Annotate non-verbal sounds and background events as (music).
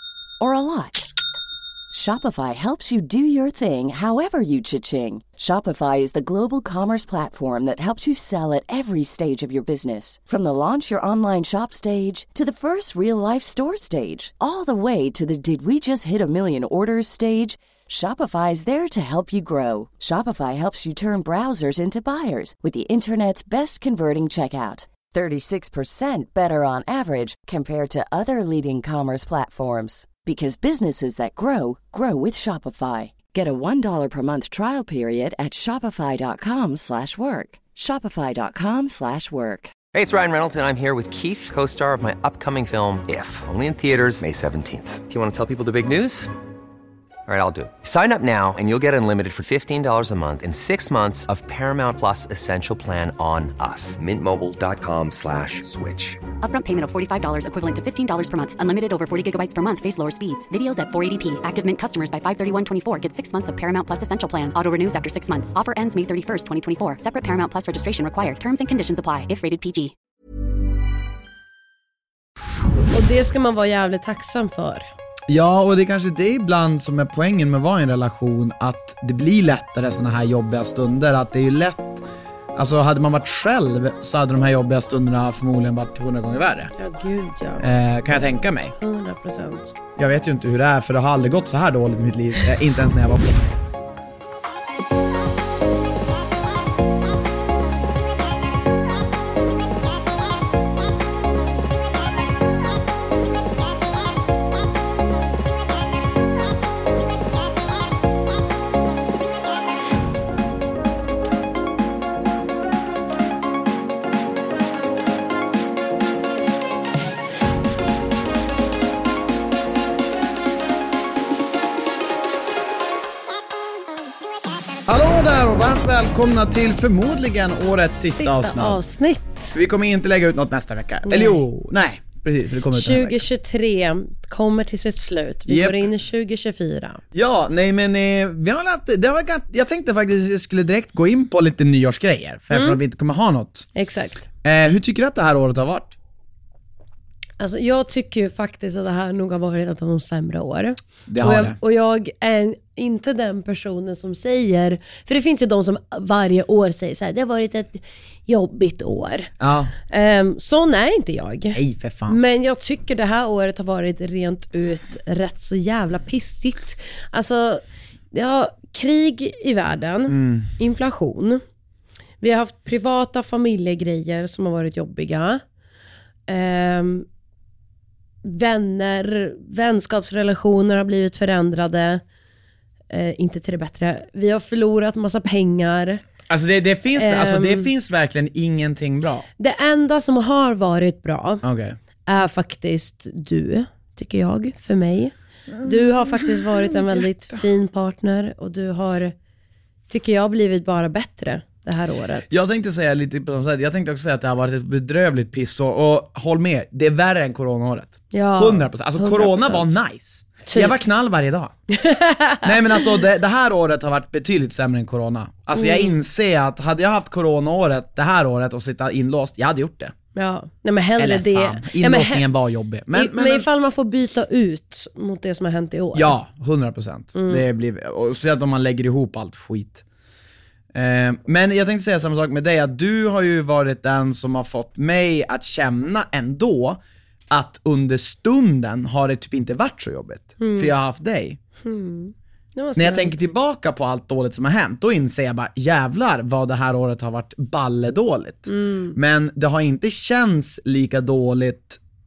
or a lot? Shopify helps you do your thing however you cha-ching. Shopify is the global commerce platform that helps you sell at every stage of your business. From the launch your online shop stage to the first real life store stage, all the way to the did we just hit a million orders stage. Shopify is there to help you grow. Shopify helps you turn browsers into buyers with the internet's best converting checkout. 36% better on average compared to other leading commerce platforms because businesses that grow grow with Shopify. Get a $1 per month trial period at shopify.com/work. shopify.com/work. Hey, it's Ryan Reynolds, and I'm here with Keith, co-star of my upcoming film, If, only in theaters May 17th. Do you want to tell people the big news? All right, I'll do it. Sign up now and you'll get unlimited for $15 a month in six months of Paramount Plus Essential Plan on us. Mintmobile.com slash switch. Upfront payment of $45 equivalent to $15 per month. Unlimited over 40 gigabytes per month. Face lower speeds. Videos at 480p. Active Mint customers by 531.24 get six months of Paramount Plus Essential Plan. Auto renews after six months. Offer ends May 31st, 2024. Separate Paramount Plus registration required. Terms and conditions apply if rated PG. Och det ska man vara jävligt tacksam för. Ja, och det är kanske det ibland som är poängen med att vara i en relation, att det blir lättare sådana här jobbiga stunder. Att det är ju lätt, alltså hade man varit själv så hade de här jobbiga stunderna förmodligen varit hundra gånger värre. Ja, gud ja. Eh, kan jag tänka mig. 100 procent. Jag vet ju inte hur det är, för det har aldrig gått så här dåligt i mitt liv. Eh, inte ens när jag var Hallå där och varmt välkomna till förmodligen årets sista, Sista avsnitt. avsnitt. Vi kommer inte lägga ut något nästa vecka. Eller jo, nej. Precis, för det kommer ut den här veckan. 2023 kommer till sitt slut. Vi Japp. går in i 2024. Ja, nej men eh, vi har väl haft, det har varit, gatt- jag tänkte faktiskt att jag skulle direkt gå in på lite nyårsgrejer, för Mm. eftersom vi inte kommer ha något. Exakt. Eh, hur tycker du att det här året har varit? Alltså, jag tycker ju faktiskt att det här nog har varit ett av de sämre år. Det och, har jag, det. och jag är inte den personen som säger, för det finns ju de som varje år säger så här, det har varit ett jobbigt år. Ja. Um, sån är inte jag. Nej för fan. Men jag tycker det här året har varit rent ut rätt så jävla pissigt. Alltså, det har krig i världen, inflation. Vi har haft privata familjegrejer som har varit jobbiga. Ehm, vänner, vänskapsrelationer har blivit förändrade. Eh, inte till det bättre. Vi har förlorat massa pengar. Alltså det, det, finns, alltså det Ehm. finns verkligen ingenting bra. Det enda som har varit bra, Okej. är faktiskt du, tycker jag, för mig. Du har faktiskt varit en väldigt fin partner och du har, tycker jag, blivit bara bättre det här året. Jag tänkte säga lite på de sätt, jag tänkte också säga att det har varit ett bedrövligt pissår, och håll med, det är värre än coronaåret. Ja, 100%. Alltså corona 100%. var nice. Typ. Jag var knall (laughs) varje dag. Nej men alltså det, det här året har varit betydligt sämre än corona. Alltså jag Mm. inser att hade jag haft coronaåret det här året och sitta inlåst, jag hade gjort det. Ja. Nej men hellre Eller det. fan, ja, men, inlåsningen var jobbig. Men, men, men, men ifall man får byta ut mot det som har hänt i år. ja, 100%. Det blir, och speciellt om man lägger ihop allt skit. Eh, Men jag tänkte säga samma sak med dig, att du har ju varit den som har fått mig att känna ändå att under stunden har det typ inte varit så jobbigt. För jag har haft dig. Nu måste När jag tänker tillbaka på allt dåligt som har hänt, då inser jag bara jävlar vad det här året har varit balledåligt. Men det har inte känts lika dåligt